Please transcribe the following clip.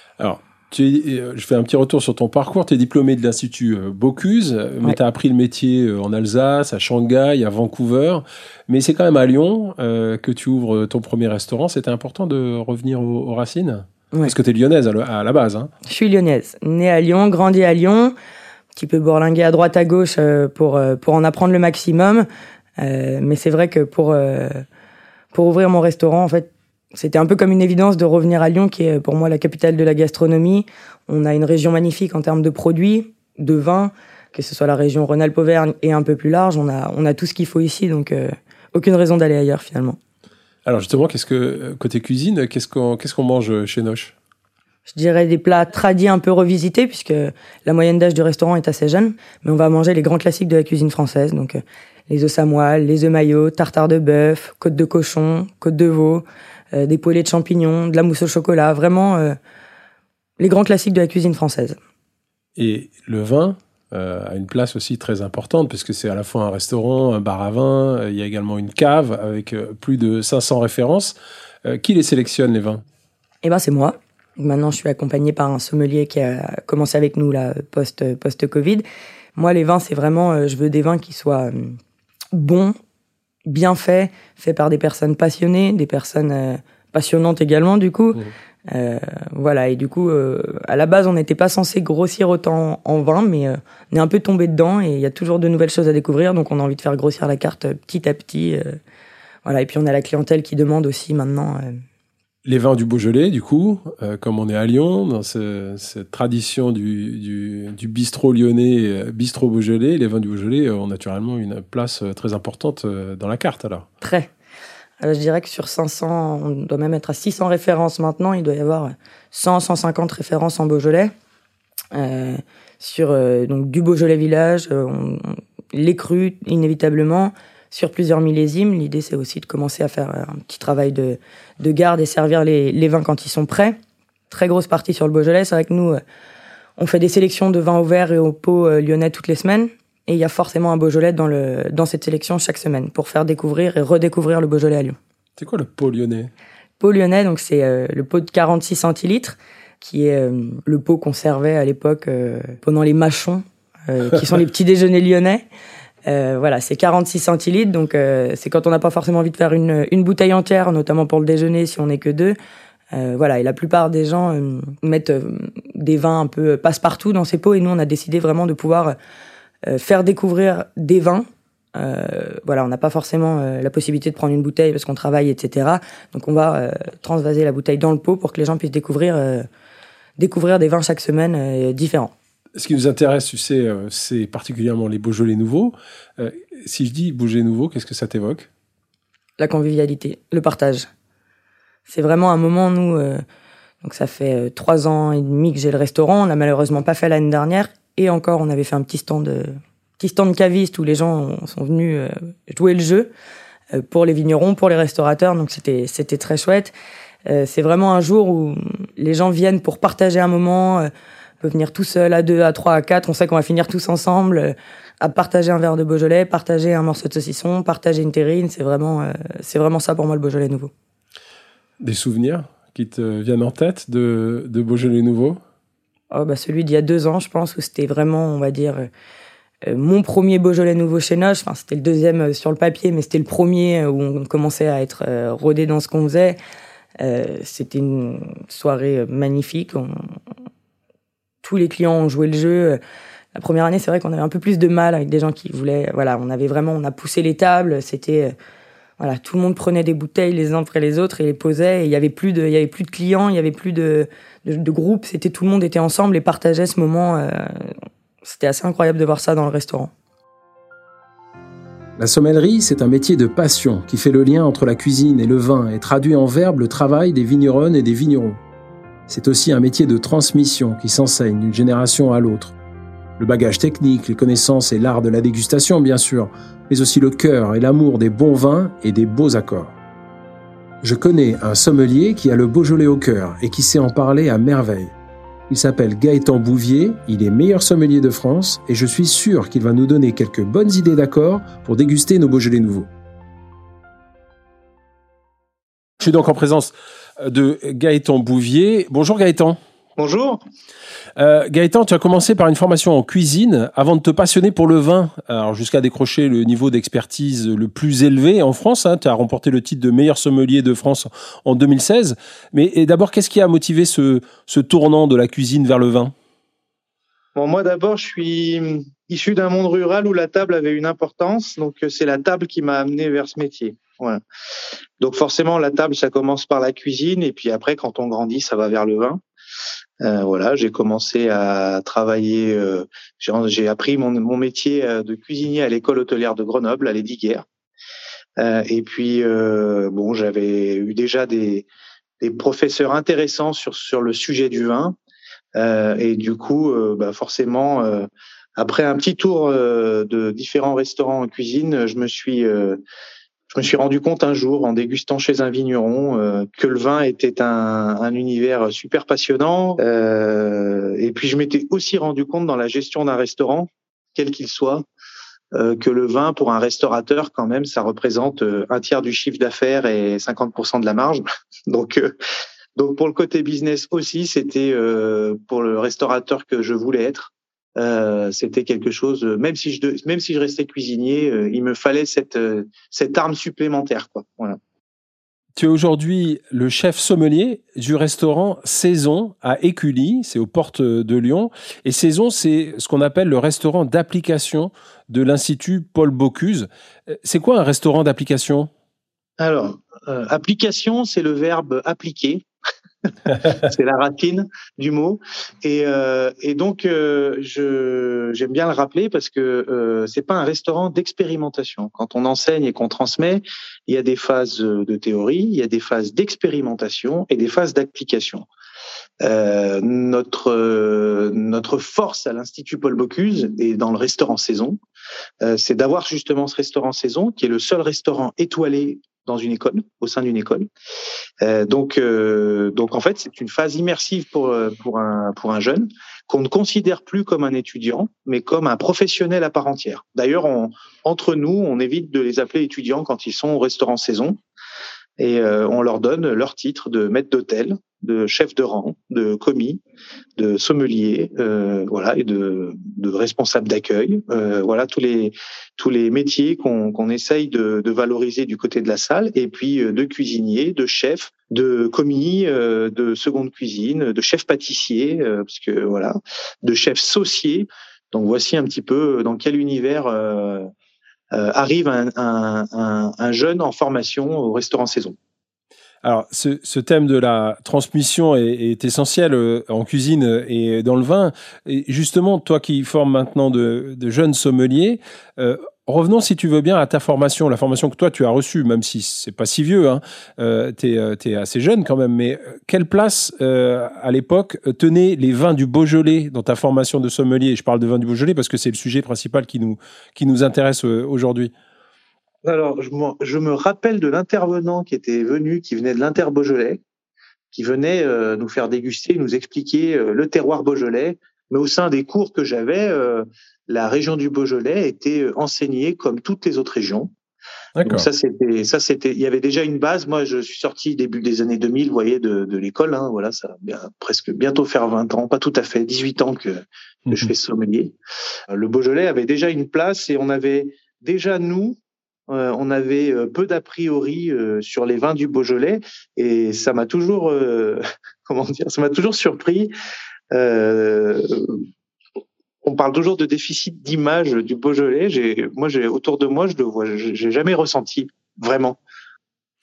Alors, tu je fais un petit retour sur ton parcours. Tu es diplômé de l'Institut Bocuse, mais tu as appris le métier en Alsace, à Shanghai, à Vancouver. Mais c'est quand même à Lyon euh, que tu ouvres ton premier restaurant. C'était important de revenir aux, racines? Parce que tu es lyonnaise à, la base. Hein. Je suis lyonnaise. Née à Lyon, grandie à Lyon. Un petit peu bourlinguée à droite à gauche euh, pour, euh, pour en apprendre le maximum. mais c'est vrai que pour, pour ouvrir mon restaurant, en fait, c'était un peu comme une évidence de revenir à Lyon, qui est pour moi la capitale de la gastronomie. On a une région magnifique en termes de produits, de vins, que ce soit la région Rhône-Alpes-Auvergne et un peu plus large. On a, on a tout ce qu'il faut ici. Donc, aucune raison d'aller ailleurs finalement. Alors justement, qu'est-ce que côté cuisine, qu'est-ce qu'on qu'est-ce qu'on mange chez Noche? Je dirais des plats tradis un peu revisités puisque la moyenne d'âge du restaurant est assez jeune, mais on va manger les grands classiques de la cuisine française, donc euh, les œufs samois, les œufs maillots, tartare de bœuf, côte de cochon, côte de veau, euh, des poêlés de champignons, de la mousse au chocolat, vraiment euh, les grands classiques de la cuisine française. Et le vin, euh, a une place aussi très importante puisque c'est à la fois un restaurant, un bar à vin, il y a également une cave avec plus de 500 références. qui les sélectionne les vins? Eh ben c'est moi. Maintenant, je suis accompagné par un sommelier qui a commencé avec nous là post post Covid. Moi, les vins, c'est vraiment, je veux des vins qui soient bons, bien faits, faits par des personnes passionnées, des personnes passionnantes également du coup. Mmh. Euh, voilà, et du coup, euh, à la base, on n'était pas censé grossir autant en vin, mais euh, on est un peu tombé dedans et il y a toujours de nouvelles choses à découvrir, donc on a envie de faire grossir la carte petit à petit. voilà, et puis on a la clientèle qui demande aussi maintenant. Les vins du Beaujolais, du coup, comme on est à Lyon, dans cette tradition du, bistrot lyonnais, bistrot Beaujolais, les vins du Beaujolais ont naturellement une place très importante dans la carte alors. Très. je dirais que sur 500, on doit même être à 600 références maintenant. Il doit y avoir 100, 150 références en Beaujolais. Euh, sur euh, donc du Beaujolais village, euh, les crus inévitablement sur plusieurs millésimes. L'idée c'est aussi de commencer à faire un petit travail de, de garde et servir les, les vins quand ils sont prêts. Très grosse partie sur le Beaujolais. C'est vrai que nous, on fait des sélections de vins au verre et au pot lyonnais toutes les semaines. Et il y a forcément un Beaujolais dans, le, dans cette sélection chaque semaine pour faire découvrir et redécouvrir le Beaujolais à Lyon. C'est quoi le pot lyonnais? Pot lyonnais, donc c'est euh, le pot de 46 centilitres, qui est euh, le pot qu'on servait à l'époque euh, pendant les machons, qui sont les petits déjeuners lyonnais. Voilà, c'est 46 centilitres, donc c'est quand on n'a pas forcément envie de faire une, une bouteille entière, notamment pour le déjeuner si on n'est que deux. voilà, et la plupart des gens mettent des vins un peu passe-partout dans ces pots, et nous on a décidé vraiment de pouvoir euh, faire découvrir des vins. Euh, voilà, on n'a pas forcément euh, la possibilité de prendre une bouteille parce qu'on travaille, etc. Donc on va transvaser la bouteille dans le pot pour que les gens puissent découvrir, découvrir des vins chaque semaine différents. Ce qui nous intéresse, tu sais, c'est particulièrement les Beaujolais nouveaux. si je dis Beaujolais nouveau, qu'est-ce que ça t'évoque? La convivialité, le partage. C'est vraiment un moment, nous, donc ça fait trois ans et demi que j'ai le restaurant. On l'a malheureusement pas fait l'année dernière. Et encore, on avait fait un petit stand, de, petit stand caviste où les gens sont venus euh, jouer le jeu euh, pour les vignerons, pour les restaurateurs. Donc c'était c'était très chouette. Euh, c'est vraiment un jour où les gens viennent pour partager un moment. On peut venir tout seul, à deux, à trois, à quatre. On sait qu'on va finir tous ensemble à partager un verre de Beaujolais, partager un morceau de saucisson, partager une terrine. C'est vraiment, c'est vraiment ça pour moi le Beaujolais nouveau. Des souvenirs qui te viennent en tête de, de Beaujolais nouveau? Oh, bah, Celui d'il y a deux ans, je pense, où c'était vraiment, on va dire, euh, mon premier Beaujolais nouveau chez Noche. Enfin, c'était le deuxième euh, sur le papier, mais c'était le premier euh, où on commençait à être rodé dans ce qu'on faisait. c'était une soirée magnifique. Tous les clients ont joué le jeu. La première année, c'est vrai qu'on avait un peu plus de mal avec des gens qui voulaient. Voilà, on avait vraiment, on a poussé les tables. C'était voilà, tout le monde prenait des bouteilles les uns après les autres et les posait. Il y avait plus de, il y avait plus de clients, il y avait plus de, de, groupe. C'était tout le monde était ensemble et partageait ce moment. Euh, c'était assez incroyable de voir ça dans le restaurant. La sommellerie, c'est un métier de passion qui fait le lien entre la cuisine et le vin et traduit en verbe le travail des vigneronnes et des vignerons. C'est aussi un métier de transmission qui s'enseigne d'une génération à l'autre. Le bagage technique, les connaissances et l'art de la dégustation, bien sûr, mais aussi le cœur et l'amour des bons vins et des beaux accords. Je connais un sommelier qui a le Beaujolais au cœur et qui sait en parler à merveille. Il s'appelle Gaëtan Bouvier, il est meilleur sommelier de France et je suis sûr qu'il va nous donner quelques bonnes idées d'accords pour déguster nos Beaujolais nouveaux. Je suis donc en présence de Gaëtan Bouvier. Bonjour Gaëtan. Bonjour. Euh, Gaëtan, tu as commencé par une formation en cuisine avant de te passionner pour le vin, alors jusqu'à décrocher le niveau d'expertise le plus élevé en France. Hein. tu as remporté le titre de meilleur sommelier de France en 2016. Mais d'abord, qu'est-ce qui a motivé ce, ce tournant de la cuisine vers le vin? Bon, moi d'abord, je suis issu d'un monde rural où la table avait une importance, donc euh, c'est la table qui m'a amené vers ce métier. Donc forcément, la table, ça commence par la cuisine, et puis après, quand on grandit, ça va vers le vin. Euh, voilà, j'ai commencé à travailler. Euh, j'ai appris mon, mon, métier euh, de cuisinier à l'école hôtelière de Grenoble, à l'Ediguerre. Euh, et puis, bon, j'avais eu déjà des, des, professeurs intéressants sur sur le sujet du vin. et du coup, bah forcément, après un petit tour de différents restaurants en cuisine, je me suis je me suis rendu compte un jour en dégustant chez un vigneron euh, que le vin était un, un univers super passionnant. Euh, et puis je m'étais aussi rendu compte dans la gestion d'un restaurant, quel qu'il soit, euh, que le vin pour un restaurateur quand même ça représente un tiers du chiffre d'affaires et 50% de la marge. donc donc pour le côté business aussi, c'était pour le restaurateur que je voulais être. Euh, c'était quelque chose. Euh, même si je même si je restais cuisinier, euh, il me fallait cette cette arme supplémentaire, quoi. Voilà. Tu es aujourd'hui le chef sommelier du restaurant Saison à Écully, c'est aux portes de Lyon. Et Saison, c'est ce qu'on appelle le restaurant d'application de l'Institut Paul Bocuse. C'est quoi un restaurant d'application? Alors, application, c'est le verbe appliquer. c'est la racine du mot. Et, euh, et donc, euh, j'aime bien le rappeler parce que euh, c'est pas un restaurant d'expérimentation. Quand on enseigne et qu'on transmet, il y a des phases de théorie, il y a des phases d'expérimentation et des phases d'application. Euh, notre notre force à l'Institut Paul Bocuse et dans le restaurant saison, euh, c'est d'avoir justement ce restaurant saison qui est le seul restaurant étoilé dans une école, au sein d'une école. Euh, donc, euh, donc en fait, c'est une phase immersive pour euh, pour un pour un jeune qu'on ne considère plus comme un étudiant, mais comme un professionnel à part entière. D'ailleurs, entre nous, on évite de les appeler étudiants quand ils sont au restaurant saison, et on leur donne leur titre de maître d'hôtel, de chef de rang, de commis, de sommelier, euh, voilà, et de, de responsable d'accueil. Euh, voilà tous les tous les métiers qu'on qu'on essaye de, de, valoriser du côté de la salle, et puis euh, de cuisinier, de chef, de commis, euh, de seconde cuisine, de chef pâtissier, euh, parce que voilà, de chef saucier. Donc voici un petit peu dans quel univers arrive un, un, un, un jeune en formation au restaurant saison. Alors, ce, ce, thème de la transmission est, est, essentiel euh, en cuisine et dans le vin. Et justement, toi qui formes maintenant de, de jeunes sommeliers, euh, revenons, si tu veux bien, à ta formation, la formation que toi tu as reçue, même si c'est pas si vieux, hein, euh, tu es, euh, assez jeune quand même, mais quelle place euh, à l'époque tenaient les vins du Beaujolais dans ta formation de sommelier? Je parle de vins du Beaujolais parce que c'est le sujet principal qui nous, qui nous intéresse aujourd'hui. Alors, je, je, me rappelle de l'intervenant qui était venu, qui venait de l'Inter Beaujolais, qui venait euh, nous faire déguster, nous expliquer euh, le terroir Beaujolais. Mais au sein des cours que j'avais, euh, la région du Beaujolais était euh, enseignée comme toutes les autres régions. Donc ça c'était ça c'était il y avait déjà une base. Moi je suis sorti début des années 2000, vous voyez, de, de l'école. Hein, voilà, ça bien presque bientôt faire 20 ans, pas tout à fait, 18 ans que, que je mhm. fais sommelier. Le Beaujolais avait déjà une place et on avait déjà nous euh, on avait euh, peu d'a priori euh, sur les vins du Beaujolais et ça m'a toujours, comment dire, ça m'a toujours surpris. on parle toujours de déficit d'image du Beaujolais. J'ai, moi, autour de moi, je le vois, jamais ressenti vraiment.